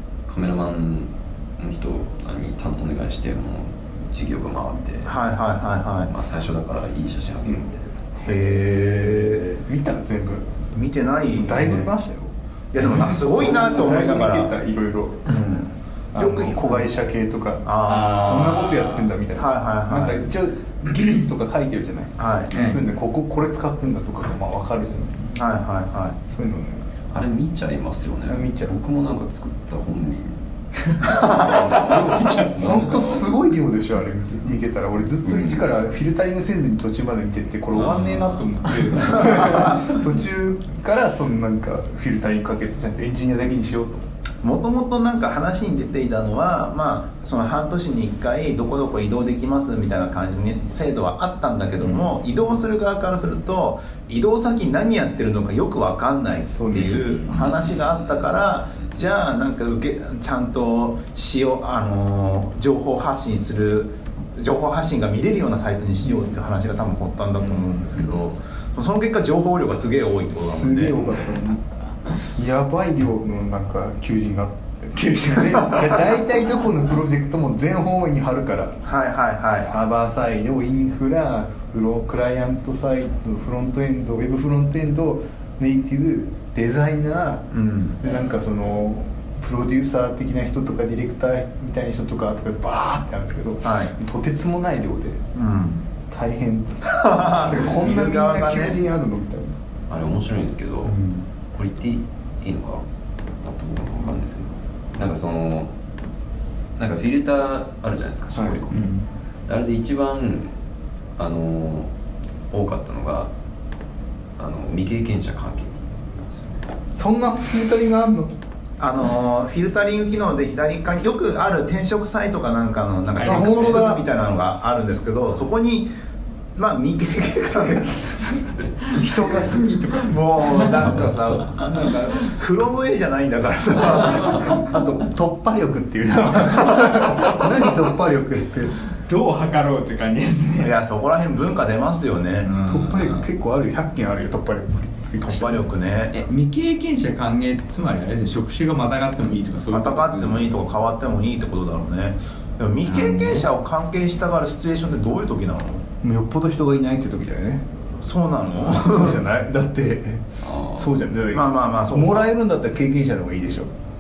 カメラマンの人に頼むお願いしてもう事業が回って、あはいはいはいはいまあ、最初だからいい写真あげるみたいへな、え見たら全部見てないだいぶ見ましたよいやでもなんかすごいなと思いながら、だいぶ見てたいろいろよよくく子会社系とかこんあなことやってんだみたいな,、はいはいはいなんか一応技術とか書いてるじゃない、あはいうんそういうのでこここれ使ってんだとかがまあ分かるじゃないはいはそういうのねあれ見ちゃいますよね見ちゃう僕もなんか作った本に 本当すごい量でしょあれ見て見てたら俺ずっと一からフィルタリングせずに途中まで見てってこれ終わんねえなと思って途中からそのなんかフィルタリングかけてちゃんとエンジニアだけにしようと思っていもともとなんか話に出ていたのはまあその半年に1回どこどこ移動できますみたいな感じに制度はあったんだけども、移動する側からすると移動先何やってるのかよくわかんないってそうねいう話があったから、じゃあなんか受けちゃんとしようあのー情報発信する情報発信が見れるようなサイトにしようっていう話が多分発端だと思うんですけど、その結果情報量がすげえ多いってことだもすんねげえ多かったやばい量のなんか求人があって求人がねいや大体どこのプロジェクトも全方位に貼るからはいはいはいサーバーサイドインフラフロクライアントサイドフロントエンドウェブフロントエンドネイティブデザイナーうんでなんかそのプロデューサー的な人とかディレクターみたいな人とかとかバーってあるんだけど、はいとてつもない量でうん 大変だからこんなみんな求人あるのみたいなあれ面白いんですけど、んこれ言っていいのか納得なのか分かんないですけどなんかそのなんかフィルターあるじゃないですか絞り込み、あれで一番あの多かったのがあの未経験者関係なんですよねそんなフィルタリングあんのあのーフィルタリング機能で左側によくある転職サイトかなんかのなんかあチェック本当だみたいなのがあるんですけどそこにまあ未経験者です人が好きとか もうなんかさなんかフロム A じゃないんだからさあと突破力っ ていうのは何突破力ってどう測ろうって感じですいねやそこら辺文化出ますよね、うん突破力結構あるよ100件あるよ突破力突破力ねえ未経験者歓迎ってつまりあれですね職種がまたがってもいいとかそういまうこたとがってもいいとか変わってもいいってことだろうねでも未経験者を関係したがるシチュエーションってどういう時なのもうよっぽど人がいないって時だよねそうなのそうじゃないだってあーそうじゃないまあまあまあそうもらえるんだったら経験者の方がいいでしょ